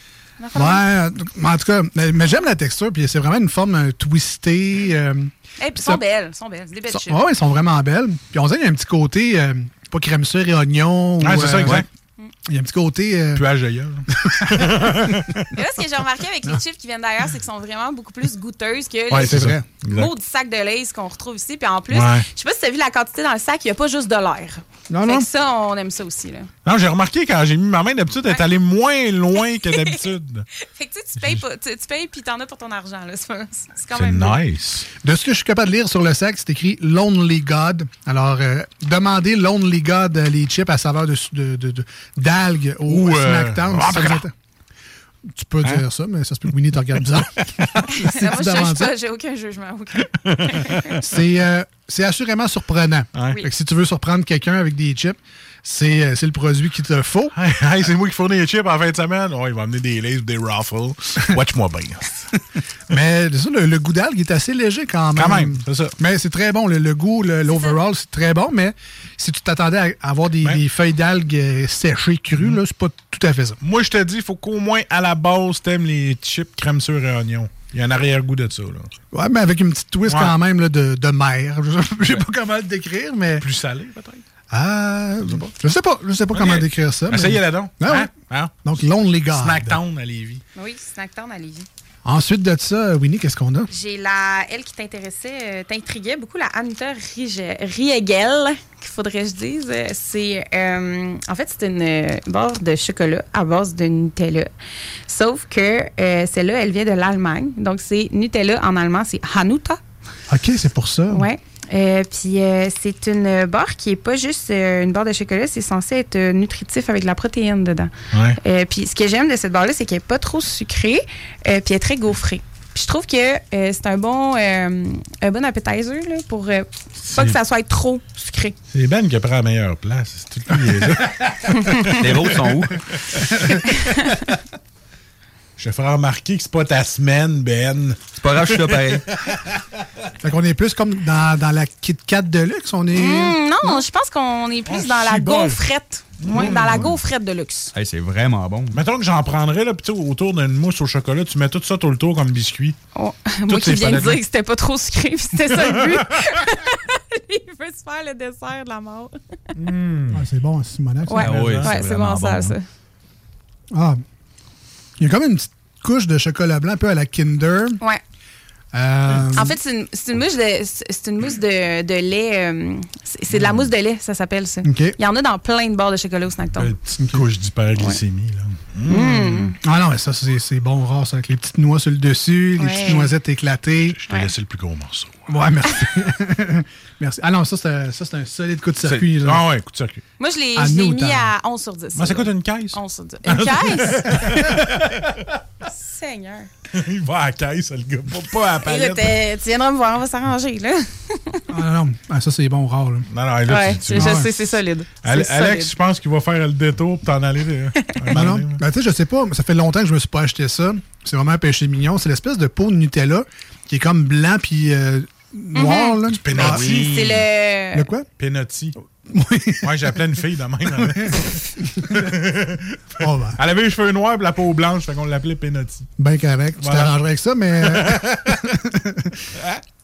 une affaire de Ouais, mais en tout cas, mais, mais j'aime la texture, puis c'est vraiment une forme euh, twistée. euh, même. Et Eh, puis, puis elles sont ça- belles, elles sont belles. C'est des belles sont- chips. ouais, ils sont vraiment belles. Puis on dirait qu'il y a un petit côté, euh, pas crème sure et oignon. Ouais, ou, c'est ça, euh, exact. ouais. Il y a un petit côté. euh, Puage de gueule. Mais là, ce que j'ai remarqué avec les chips qui viennent d'ailleurs, c'est qu'elles sont vraiment beaucoup plus goûteuses que ouais, les c'est vrai. Exact. mot du sac de lace qu'on retrouve ici. Puis en plus, Ouais. je sais pas si tu as vu la quantité dans le sac, il n'y a pas juste de l'air. Non, Fait non. que ça, on aime ça aussi. Là. Non, j'ai remarqué quand j'ai mis ma main, d'habitude, elle est allée moins loin que d'habitude. Fait que tu, sais, tu payes, pas- tu, tu payes puis t'en as pour ton argent. là. C'est pas- c'est quand C'est même. beau. nice. De ce que je suis capable de lire sur le sac, c'est écrit Lonely God. Alors, euh, demandez Lonely God euh, les chips à saveur de de- de- de- d'algues au Ou, Ou, euh, Hein? SmackDown. si ça vous Rambra. intéresse. tu peux dire ça, mais ça se peut que Winnie te regarde bizarre. Moi, je d'avant juge ça. pas, j'ai aucun jugement. Aucun. c'est euh, c'est assurément surprenant. Ah. Fait que si tu veux surprendre quelqu'un avec des chips, c'est euh, c'est le produit qu'il te faut. Hey, hey, c'est moi qui fournis les chips en fin de semaine. Ouais, il va amener des lays ou des raffles. Watch-moi bien. Mais c'est ça, le, le goût d'algue est assez léger quand même. Quand même, c'est ça. Mais c'est très bon. Le, le goût, le- l'overall, c'est très bon. Mais si tu t'attendais à avoir des, Ouais. des feuilles d'algues euh, séchées, crues, là, c'est pas tout à fait ça. Moi, je te dis, faut qu'au moins à la base, t'aimes les chips crème sur et oignon. Il y a un arrière-goût de ça, là. Ouais, mais avec une petite twist Ouais. quand même là, de, de mer. Je sais pas comment le décrire, mais. Plus salé, peut-être. Ah, je sais pas. Je sais pas, je sais pas comment décrire ça. mais- Essayez-la donc. Ah ouais. Hein? Hein? Donc, Lonely God. Snacktown à Lévis. Oui, snack town à Lévis. Ensuite de ça, euh, Winnie, qu'est-ce qu'on a? J'ai la, elle qui t'intéressait, euh, t'intriguait beaucoup, la Anita Riege- Riegel, qu'il faudrait que je dise. Euh, C'est, euh, en fait, c'est une euh, barre de chocolat à base de Nutella. Sauf que euh, celle-là, elle vient de l'Allemagne. Donc, c'est Nutella en allemand, c'est Hanuta. OK, c'est pour ça. Ouais. Euh, puis euh, c'est une barre qui est pas juste euh, une barre de chocolat, c'est censé être euh, nutritif avec de la protéine dedans. Ouais. Euh, puis ce que j'aime de cette barre-là, c'est qu'elle est pas trop sucrée, euh, puis elle est très gaufrée. Puis je trouve que euh, c'est un bon euh, un bon appetizer là, pour euh, pas que ça soit trop sucré. C'est Ben qui prend la meilleure place. C'est tout le temps, il est là. Les vôtres sont où? Je te ferai remarquer que c'est pas ta semaine, Ben. C'est pas grave, je suis là pareil. Fait qu'on est plus comme dans, dans la Kit Kat de luxe. On est. Hum, non, je pense qu'on est plus On dans la chibole. gaufrette, Ouais, dans la gaufrette de luxe. Hey, c'est vraiment bon. Mettons que j'en prendrais, là, pis tu sais, autour d'une mousse au chocolat, tu mets tout ça tout le tour comme biscuit. Oh, moi qui ces viens de palettes-là. dire que c'était pas trop sucré, puis c'était ça le but. Il veut se faire le dessert de la mort. Ah, c'est bon, Simonac. ça. Ouais, Ah oui, ouais, c'est c'est vraiment bon ça, bon. hein. ça. Ah. Il y a comme une petite couche de chocolat blanc, un peu à la Kinder. Ouais. Euh, En fait, c'est une, c'est une mousse de, c'est c'est une mousse de, de lait. euh, c'est c'est de Hmm. la mousse de lait, ça s'appelle ça. OK. Il y en a dans plein de barres de chocolat au snack Une town. Euh, petite couche d'hyperglycémie, là. Ah non, mais ça, c'est c'est bon, rare, ça, avec les petites noix sur le dessus, les Ouais. petites noisettes éclatées. Je t'ai laissé le plus gros morceau. Ouais, merci. merci. Ah non, ça, c'est un- ça, c'est un solide coup de circuit. C'est- là. Ah ouais, écoute ça. Moi, je l'ai À je l'ai nous, mis t'as- à 11 sur 10. Moi, ça là. coûte une caisse. 11 sur 10. Une caisse? Seigneur. Il va à la caisse, le gars. Pas, pas à la Écoute, palette. euh, tu viendras me voir, on va s'arranger, là. Ah non, non. Ah, ça, c'est bon, rare. là. Non, non, là, tu- Ouais, tu je, je vas- sais, c'est solide. Ale- C'est Alex, je solide. pense qu'il va faire le détour pour t'en aller. euh, un Ben moment non. donné, là. Ben, tu sais, je sais pas, mais ça fait longtemps que je me suis pas acheté ça. C'est vraiment un péché mignon. C'est l'espèce de peau de Nutella qui est comme blanc puis euh, noir. là. Pinotti. C'est le. Le quoi? Pinotti. Oui. Ouais, j'appelais une fille de même. Elle, Oh, ben, Elle avait les cheveux noirs et la peau blanche, fait qu'on l'appelait Pinotti. ben correct. Tu Voilà. t'arrangerais avec ça, mais, euh,